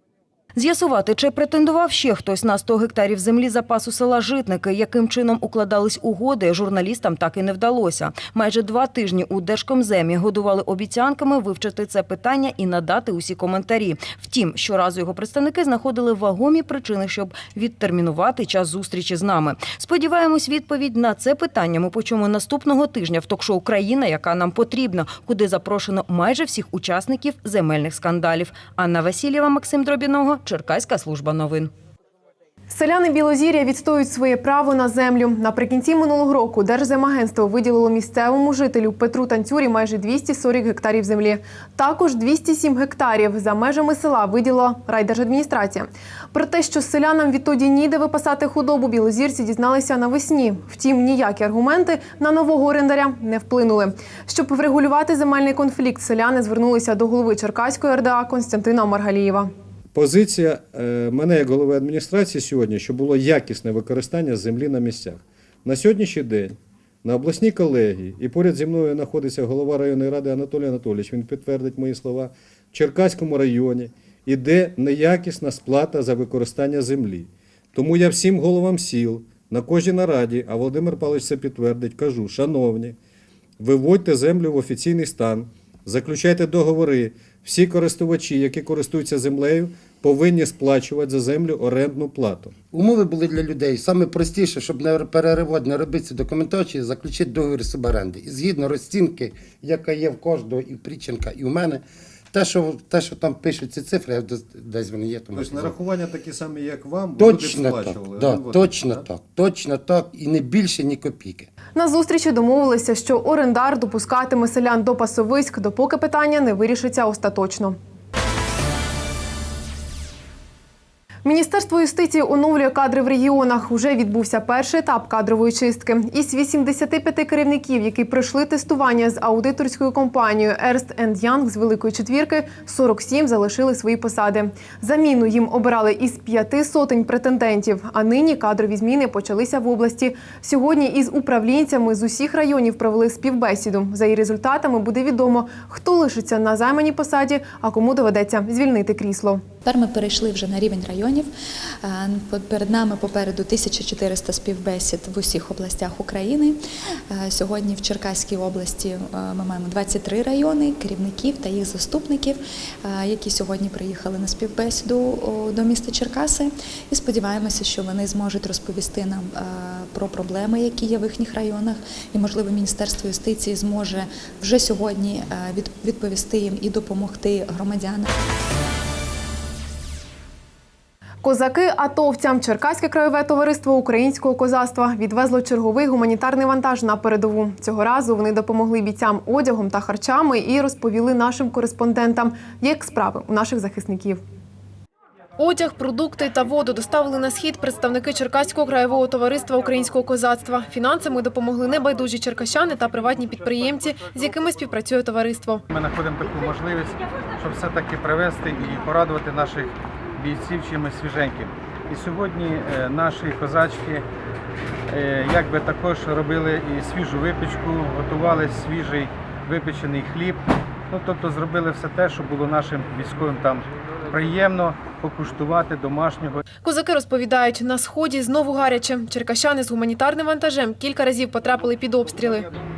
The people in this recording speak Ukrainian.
З'ясувати, чи претендував ще хтось на 100 гектарів землі запасу села Житники, яким чином укладались угоди, журналістам так і не вдалося. Майже два тижні у Держкомземі годували обіцянками вивчити це питання і надати усі коментарі. Втім, щоразу його представники знаходили вагомі причини, щоб відтермінувати час зустрічі з нами. Сподіваємось, відповідь на це питання ми почуємо наступного тижня в ток-шоу Країна, яка нам потрібна, куди запрошено майже всіх учасників земельних скандалів. Анна Васильєва, Максим Дробіного, Черкаська служба новин. Селяни Білозір'я відстоюють своє право на землю. Наприкінці минулого року Держземагентство виділило місцевому жителю Петру Танцюрі майже 240 гектарів землі. Також 207 гектарів за межами села виділила райдержадміністрація. Про те, що селянам відтоді ніде випасати худобу, білозірці дізналися навесні. Втім, ніякі аргументи на нового орендаря не вплинули. Щоб врегулювати земельний конфлікт, селяни звернулися до голови Черкаської РДА Константина Маргалієва. Позиція е, мене як голови адміністрації сьогодні, що було якісне використання землі на місцях. На сьогоднішній день на обласній колегії, і поряд зі мною знаходиться голова районної ради Анатолій Анатолійович, він підтвердить мої слова, в Черкаському районі іде неякісна сплата за використання землі. Тому я всім головам сіл на кожній нараді, а Володимир Павлович це підтвердить, кажу, шановні, виводьте землю в офіційний стан, заключайте договори. Всі користувачі, які користуються землею, повинні сплачувати за землю орендну плату. Умови були для людей саме простіше, щоб не переривати, не робити ці документації, заключити договір суборенди. І згідно розцінки, яка є в кожного і в Пріченка, і в мене, те, що, те, що там пишуть ці цифри, я десь- вони є. Тому Тобто нарахування такі самі, як вам, Точно ви так, сплачували. да, Ну, точно так? так, точно так, і не більше, ні копійки. На зустрічі домовилися, що орендар допускатиме селян до пасовиськ, допоки питання не вирішиться остаточно. Міністерство юстиції оновлює кадри в регіонах. Уже відбувся перший етап кадрової чистки. Із 85 керівників, які пройшли тестування з аудиторською компанією Ernst Young з Великої Четвірки, 47 залишили свої посади. Заміну їм обирали із п'яти сотень претендентів. А нині кадрові зміни почалися в області. Сьогодні із управлінцями з усіх районів провели співбесіду. За її результатами буде відомо, хто лишиться на займаній посаді, а кому доведеться звільнити крісло. Тепер ми перейшли вже на рівень районів. Е, Перед нами попереду 1400 співбесід в усіх областях України. Е, Сьогодні в Черкаській області е, ми маємо 23 райони, керівників та їх заступників, які сьогодні приїхали на співбесіду до міста Черкаси. І сподіваємося, що вони зможуть розповісти нам про проблеми, які є в їхніх районах. І, можливо, Міністерство юстиції зможе вже сьогодні відповісти їм і допомогти громадянам. Козаки атовцям Черкаське краєве товариство українського козацтва відвезло черговий гуманітарний вантаж на передову. Цього разу вони допомогли бійцям одягом та харчами і розповіли нашим кореспондентам, як справи у наших захисників. Одяг, продукти та воду доставили на схід представники Черкаського краєвого товариства українського козацтва. Фінансами допомогли небайдужі черкащани та приватні підприємці, з якими співпрацює товариство. Ми знаходимо таку можливість, щоб все-таки привезти і порадувати наших бійців чимось свіженьким. І сьогодні е, наші козачки е, якби також робили і свіжу випічку, готували свіжий випечений хліб. Ну, тобто зробили все те, що було нашим військовим там приємно покуштувати домашнього. Козаки розповідають, на сході знову гаряче. Черкащани з гуманітарним вантажем кілька разів потрапили під обстріли.